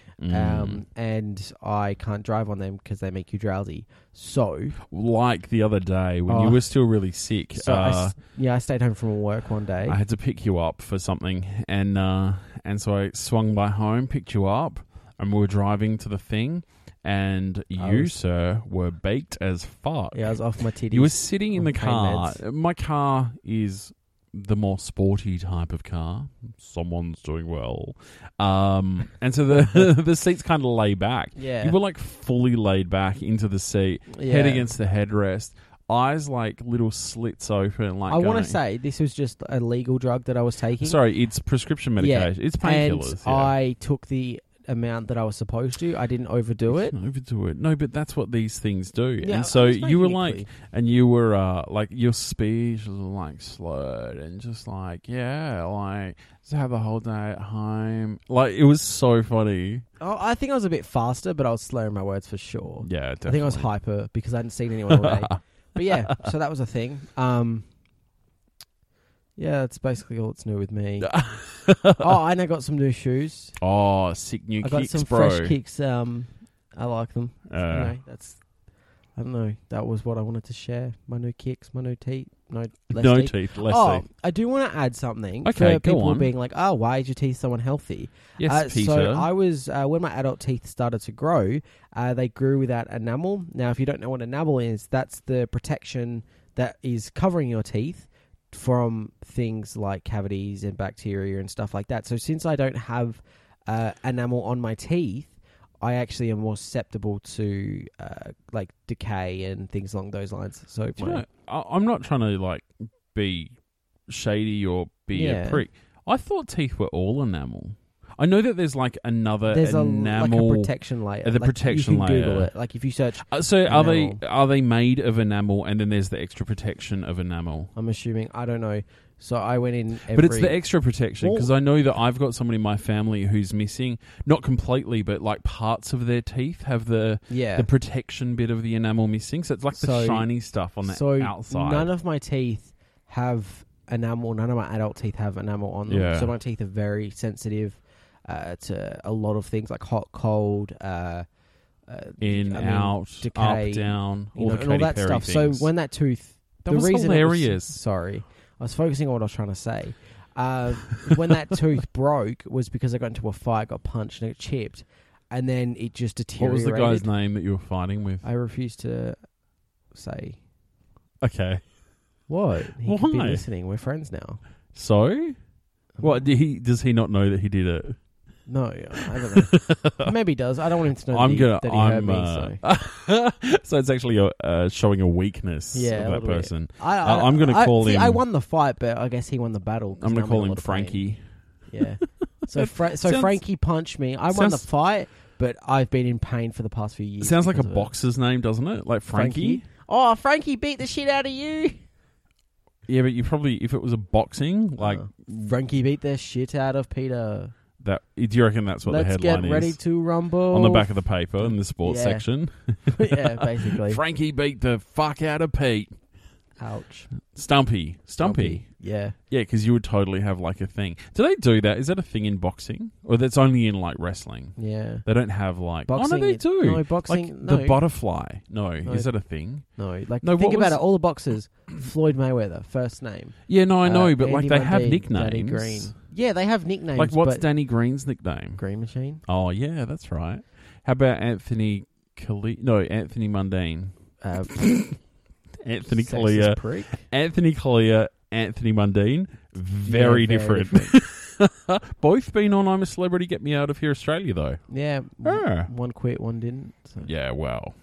Mm. um, and I can't drive on them because they make you drowsy. So, Mm. like the other day when Oh. you were still really sick. so I uh, s- yeah, I stayed home from work one day. I had to pick you up for something, and uh, and so I swung by home, picked you up, and we were driving to the thing, and I you, was- sir, were baked as fuck. Oh, yeah, I was off my titties. you were sitting in on the pain car. meds. My car is the more sporty type of car. Someone's doing well, um, and so the the seats kind of lay back. yeah, You were like fully laid back into the seat, head yeah. against the headrest, eyes like little slits open. Like I want going- to say this was just a legal drug that I was taking. Sorry, it's prescription medication. It's and painkillers. Yeah. I took the amount that I was supposed to. I didn't overdo it. It's not Overdo it. No, but that's what these things do. Yeah, and so I was you were making it like, clear. and you were uh, like, your speech was like slurred and just like, yeah, like just have the whole day at home. Like it was so funny. Oh, I think I was a bit faster, but I was slurring my words for sure. Yeah, definitely. I think I was hyper because I hadn't seen anyone all day. but yeah, so that was a thing. Um, yeah, that's basically all that's new with me. oh, and I got some new shoes. Oh, sick new I got kicks, some bro. fresh kicks. Um, I like them. Uh, anyway, that's. I don't know. That was what I wanted to share. My new kicks, my new teeth. No, less no teeth. teeth, less oh, teeth. I do want to add something for Okay, go people on. being like, "Oh, why is your teeth so unhealthy?" Yes, uh, Peter. So I was uh, when my adult teeth started to grow, uh, they grew without enamel. Now, if you don't know what enamel is, that's the protection that is covering your teeth from things like cavities and bacteria and stuff like that. So since I don't have uh, enamel on my teeth. I actually am more susceptible to uh, like decay and things along those lines. So Do you my- know, I, I'm not trying to like be shady or be Yeah. a prick. I thought teeth were all enamel. I know that there's like another there's a enamel. like a protection layer. the Like, protection you can Google layer. it. Like if you search, Uh, so are enamel. they are they made of enamel, and then there's the extra protection of enamel? I'm assuming I don't know. So I went in, every, But it's the extra protection because Well- I know that I've got somebody in my family who's missing not completely, but like parts of their teeth have the yeah. the protection bit of the enamel missing. So it's like the So- shiny stuff on the so outside. none of my teeth have enamel. None of my adult teeth have enamel on them. Yeah. So my teeth are very sensitive uh, to a lot of things like hot, cold, uh, uh, in I mean, out, decay, up, down, you all know, the and all Katy that Perry stuff. things. So when that tooth, That the was reason it hilarious. sorry, I was focusing on what I was trying to say. Uh, when that tooth broke was because I got into a fight, got punched, and it chipped, and then it just what deteriorated. was the guy's name that you were fighting with? I refuse to say Okay, what. He could be Why? listening. We're friends now. so what? Did he does he not know that he did it? No, I don't know. Maybe he does. I don't want him to know I'm that, he- gonna. that he hurt I'm. me. uh, so. so. it's actually a, uh, showing a weakness Yeah, a of that little bit. person. I, uh, I'm gonna I- call see, I him- won the fight, but I guess he won the battle. 'cause I'm now gonna call in a him lot of pain. Frankie. Yeah. So Fra- so Sounds- Frankie punched me. I won the Sounds- fight, but I've been in pain for the past few years. sounds like a because of it. boxer's name, doesn't it? Like Frankie? Oh, Frankie beat the shit out of you. Yeah, but you probably if it was a boxing like Uh, Frankie beat the shit out of Peter. that. Do you reckon that's what Let's the headline get ready is to rumble on the back of the paper in the sports Yeah. section? yeah, basically. Frankie beat the fuck out of Pete. Ouch. Stumpy, Stumpy. Yeah. Yeah, because you would totally have like a thing. Do they do that? Is that a thing in boxing, or that's only in like wrestling? Yeah. They don't have like. oh Boxing no, they it- do. No, like boxing. the no, butterfly. No, No. is that a thing? no. Like No, think what about was- it. All the boxers. Floyd Mayweather, first name. Yeah, no, I Uh, know, but Andy like they have Mundine, nicknames. Danny Green. Yeah, they have nicknames. Like what's but Danny Green's nickname? Green Machine? Oh yeah, that's right. How about Anthony Kalia? No, Anthony Mundane. Uh, Anthony sexist Kalia. prick. Anthony Kalia. Anthony Mundine. Very, Yeah, different. Both been on I'm a Celebrity. Get me out of here, Australia though. Yeah. w- Ah. One quit, one didn't. So Yeah, well.